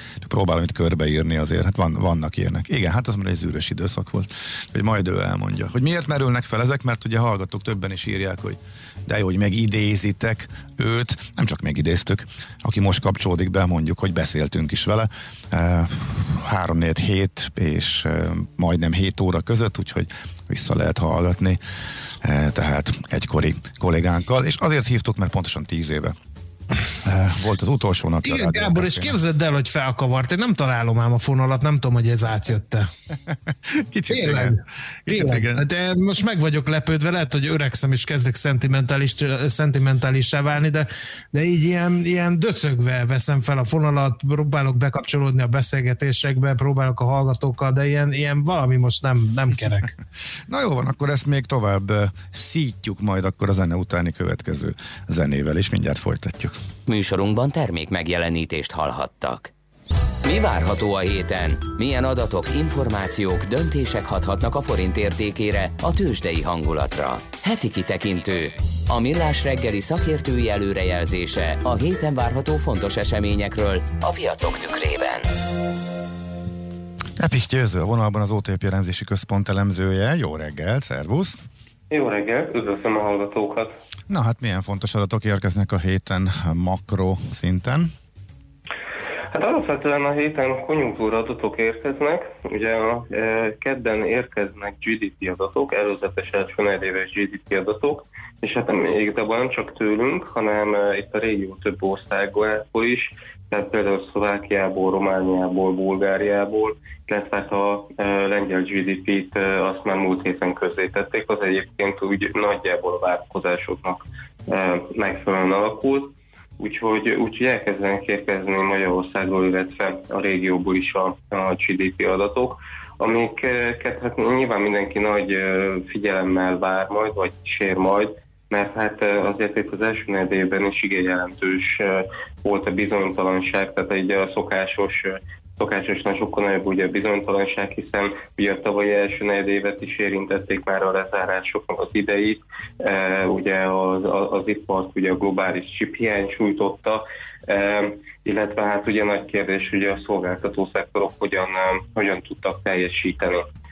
próbálom itt körbeírni azért, hát van, vannak ilyenek. Igen, hát az már egy zűrös időszak volt, hogy majd ő elmondja. Hogy miért merülnek fel ezek, mert ugye hallgatók többen is írják, hogy de jó, hogy megidézitek őt, nem csak megidéztük, aki most kapcsolódik be, mondjuk, hogy beszéltünk is vele, 3-4 hét és e, majdnem 7 óra között, úgyhogy vissza lehet hallgatni, e, tehát egykori kollégánkkal, és azért hívtuk, mert pontosan 10 éve Eh, volt az utolsó nap. Igen, Gábor, és képzeld el, hogy felkavart. Én nem találom ám a fonalat, nem tudom, hogy ez átjötte. Kicsit Tényleg. igen. Kicsit Tényleg. igen. De most meg vagyok lepődve, lehet, hogy öregszem és kezdek szentimentális, szentimentálissá válni, de, de így ilyen, ilyen döcögve veszem fel a fonalat, próbálok bekapcsolódni a beszélgetésekbe, próbálok a hallgatókkal, de ilyen, ilyen valami most nem, nem kerek. Na jó van, akkor ezt még tovább eh, szítjuk majd akkor a zene utáni következő zenével, és mindjárt folytatjuk. Műsorunkban termék megjelenítést hallhattak. Mi várható a héten? Milyen adatok, információk, döntések hathatnak a forint értékére, a tőzsdei hangulatra? Heti kitekintő. A millás reggeli szakértői előrejelzése a héten várható fontos eseményekről a piacok tükrében. Epik Győző, a vonalban az OTP elemzési központ elemzője. Jó reggel, szervusz! Jó reggel, üdvözlöm a hallgatókat! Na hát milyen fontos adatok érkeznek a héten makro szinten? Hát alapvetően a héten konjunktúra adatok érkeznek, ugye a e, kedden érkeznek GDP adatok, előzetes első éves GDP adatok, és hát igazából nem csak tőlünk, hanem e, itt a régió több országból is, tehát például Szlovákiából, Romániából, Bulgáriából, illetve hát a e, lengyel GDP-t e, azt már múlt héten közzétették, az egyébként úgy nagyjából a várakozásoknak e, megfelelően alakult. Úgyhogy, úgyhogy elkezdenek érkezni Magyarországról, illetve a régióból is a, a GDP adatok, amiket hát nyilván mindenki nagy figyelemmel vár majd, vagy sér majd, mert hát azért itt az első negyedében is igen jelentős volt a bizonytalanság, tehát egy a szokásos szokásosnál sokkal nagyobb ugye a bizonytalanság, hiszen ugye a tavalyi első negyed évet is érintették már a lezárásoknak az idejét, e, ugye az, az, ipart ugye a globális chip hiány sújtotta, e, illetve hát ugye nagy kérdés, hogy a szolgáltató szektorok hogyan, hogyan tudtak teljesíteni.